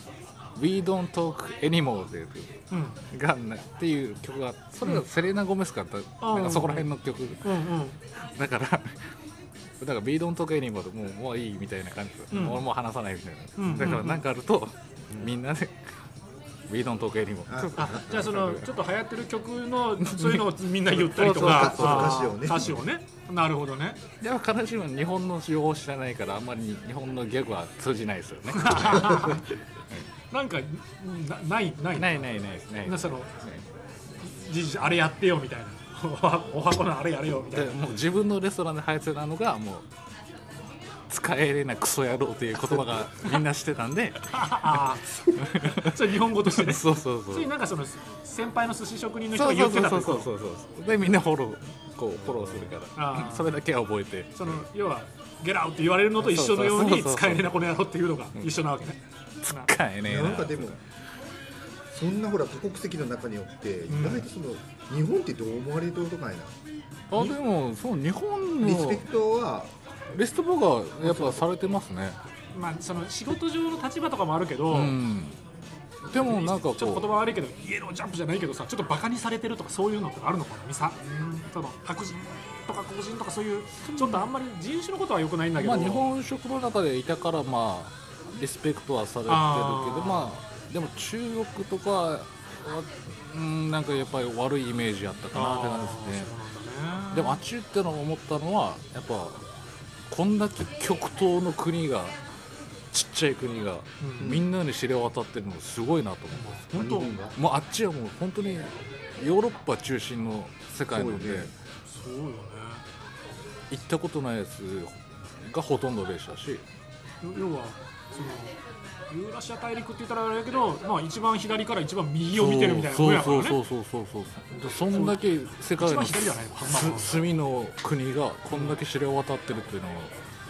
We don't talk anymore」っていううんがなっていう曲がそれがセレナ・ゴメスかった、なんかそこら辺の曲うんうんだからだから「ビードンとかエニバーもうもういいみたいな感じで、うん俺もう話さないみたいな、うんだかうらんなんかあると、みんなで「ビードンとかエニバー」あじゃあそのちょっと流行ってる曲のそういうのをみんな言ったりとかそうそうあー歌詞をね歌詞をねなるほどねでも悲しいのは日本の手法を知らないからあんまり日本のギャグは通じないです よねなんかなないないないないないですねなそのじじあれやってよみたいなおはおはこのあれやれよみたでいなもう自分のレストランで流行ってたのがもう使えれないクソ野郎という言葉がみんなしてたんでああ それ日本語としてねそうそうそうそういうなんかその先輩の寿司職人の人そがう言そうってたってそこうとそうそうそうでみんなフォローこうフォローするかあらーそれだけは覚えてその要はゲラウって言われるのと一緒のようそうにそうそうそう使えねえなこの野郎っていうのが一緒なわけねな使えねえななんかでもそんなほら多国籍の中によって意ん外とその、日本ってどう思われることないなあでもそう日本リスのペクトはリストボがやっぱされてますねまあその仕事上の立場とかもあるけど、うんでもなんかこちょっと言う葉悪いけどイエロージャンプじゃないけどさちょっとバカにされてるとかそういうのってあるのかなミサうんその白人とか黒人とかそういうちょっとあんまり人種のことはよくないんだけど、まあ日本食の中でいたからまあリスペクトはされてるけどあーまあでも中国とかはうんなんかやっぱり悪いイメージやったかなって感じですねあーそうなんだねでもあっち行っての思ったのはやっぱこんだけ極東の国がちっちゃい国が、うんみんなに知れ渡ってるのすごいなと思本日当本がう、もうあっちはもう本当にヨーロッパ中心の世界なんで、そうよねそうよね行ったことないやつがほとんどでしたし要要はそのユーラシア大陸って言ったらあれだけど、まあ、一番左から一番右を見てるみたいなそうやかそらうねそうそうそうそうでそんだけ世界一の番左じゃないす隅の国がこんだけ知れ渡ってるっていうのは